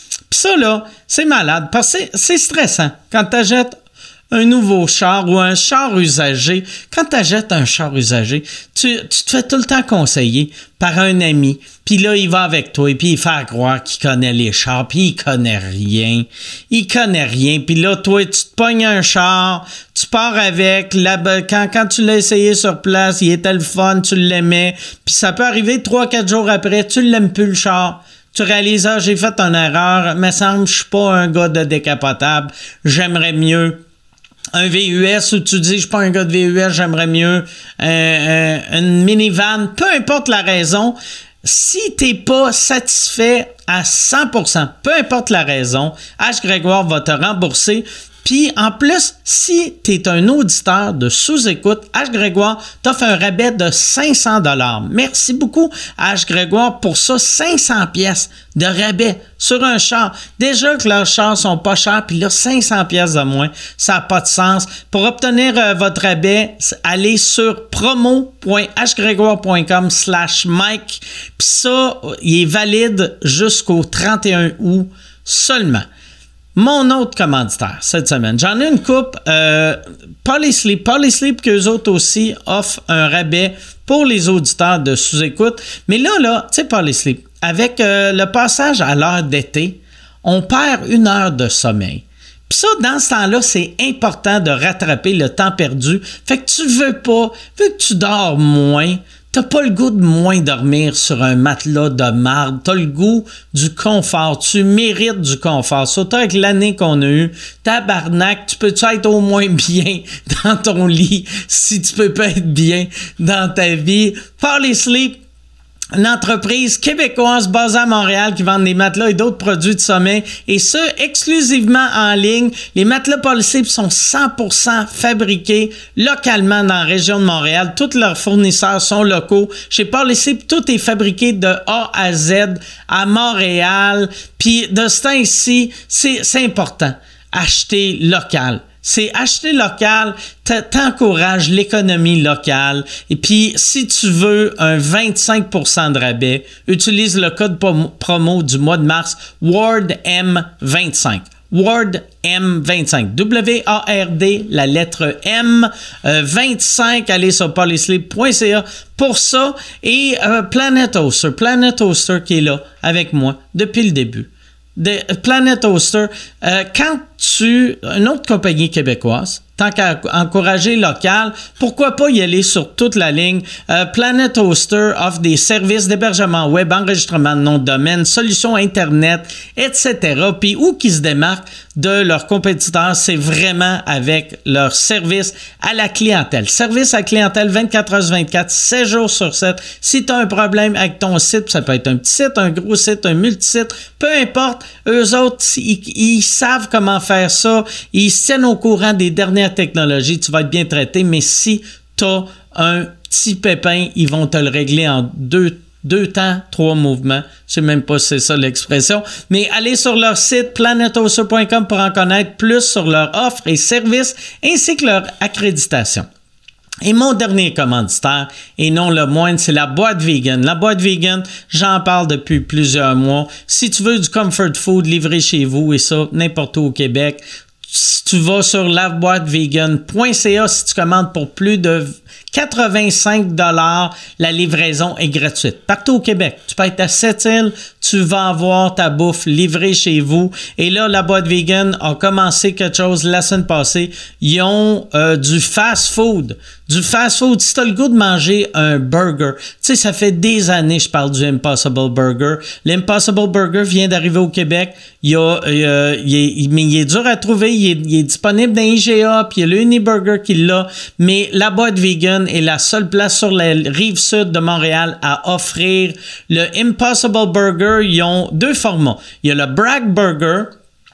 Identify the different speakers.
Speaker 1: Puis ça là, c'est malade parce que c'est- c'est stressant quand tu achètes un nouveau char ou un char usagé. Quand tu achètes un char usagé, tu, tu te fais tout le temps conseiller par un ami. Puis là, il va avec toi, puis il fait croire qu'il connaît les chars, puis il connaît rien. Il connaît rien. Puis là, toi, tu te pognes un char, tu pars avec. là-bas- quand, quand tu l'as essayé sur place, il était le fun, tu l'aimais. Puis ça peut arriver trois, quatre jours après, tu l'aimes plus le char tu réalises, ah, j'ai fait une erreur, me semble, je suis pas un gars de décapotable, j'aimerais mieux un VUS où tu dis, je suis pas un gars de VUS, j'aimerais mieux euh, euh, une minivan, peu importe la raison, si t'es pas satisfait à 100%, peu importe la raison, H. Grégoire va te rembourser. Puis en plus, si tu es un auditeur de sous-écoute, H. Grégoire t'offre un rabais de 500 dollars. Merci beaucoup H. Grégoire pour ça, 500 pièces de rabais sur un char. Déjà que leurs chars sont pas chers, puis là 500 pièces de moins, ça n'a pas de sens. Pour obtenir euh, votre rabais, s- allez sur promo.hgrégoire.com slash Mike. Puis ça, euh, il est valide jusqu'au 31 août seulement mon autre commanditaire cette semaine. J'en ai une coupe. Euh, Polysleep. Polysleep, qu'eux autres aussi offrent un rabais pour les auditeurs de sous-écoute. Mais là, là, tu sais, Polysleep, avec euh, le passage à l'heure d'été, on perd une heure de sommeil. Puis ça, dans ce temps-là, c'est important de rattraper le temps perdu. Fait que tu veux pas, vu que tu dors moins, t'as pas le goût de moins dormir sur un matelas de marde. T'as le goût du confort. Tu mérites du confort. Surtout avec l'année qu'on a eue. Tabarnak, tu peux-tu être au moins bien dans ton lit si tu peux pas être bien dans ta vie? Fall sleep une entreprise québécoise basée à Montréal qui vend des matelas et d'autres produits de sommeil, et ce, exclusivement en ligne. Les matelas Polysleep sont 100% fabriqués localement dans la région de Montréal. Tous leurs fournisseurs sont locaux. Chez Polysleep, tout est fabriqué de A à Z à Montréal. Puis de ce temps ici, c'est c'est important. Acheter local. C'est acheter local, t- t'encourages l'économie locale. Et puis, si tu veux un 25 de rabais, utilise le code pom- promo du mois de mars, WARDM25. WARDM25. W-A-R-D, la lettre M, euh, 25. Allez sur polysleep.ca pour ça. Et euh, Planet Oster, Planet Oster qui est là avec moi depuis le début de Planet Oster, euh, quand tu. Une autre compagnie québécoise, tant qu'à encourager local, pourquoi pas y aller sur toute la ligne? Euh, Planet Oster offre des services d'hébergement web, enregistrement de nom de domaine, solutions Internet, etc. Puis où qui se démarquent de leurs compétiteurs, c'est vraiment avec leur service à la clientèle. Service à clientèle 24 heures sur 24, 7 jours sur 7. Si tu as un problème avec ton site, ça peut être un petit site, un gros site, un multisite, peu importe, eux autres, ils, ils savent comment faire ça. Ils se tiennent au courant des dernières technologies. Tu vas être bien traité, mais si tu as un petit pépin, ils vont te le régler en deux deux temps, trois mouvements. Je sais même pas si c'est ça l'expression. Mais allez sur leur site planetoser.com pour en connaître plus sur leur offre et services ainsi que leur accréditation. Et mon dernier commanditaire, et non le moindre, c'est la boîte vegan. La boîte vegan, j'en parle depuis plusieurs mois. Si tu veux du comfort food livré chez vous et ça, n'importe où au Québec, si tu vas sur lavoitevegan.ca, si tu commandes pour plus de 85 dollars, la livraison est gratuite. Partout au Québec, tu peux être à Sept-Îles, tu vas avoir ta bouffe livrée chez vous. Et là, la boîte vegan a commencé quelque chose la semaine passée. Ils ont euh, du fast-food. Du fast-food, si tu as le goût de manger un burger, tu sais, ça fait des années que je parle du Impossible Burger. L'Impossible Burger vient d'arriver au Québec. Il y a, euh, il est- il- mais il est dur à trouver. Il est, il est disponible dans IGA, puis il y a le Uniburger qui l'a. Mais la boîte vegan, Vegan est la seule place sur la rive sud de Montréal à offrir le Impossible Burger. Ils ont deux formats. Il y a le Bragg Burger,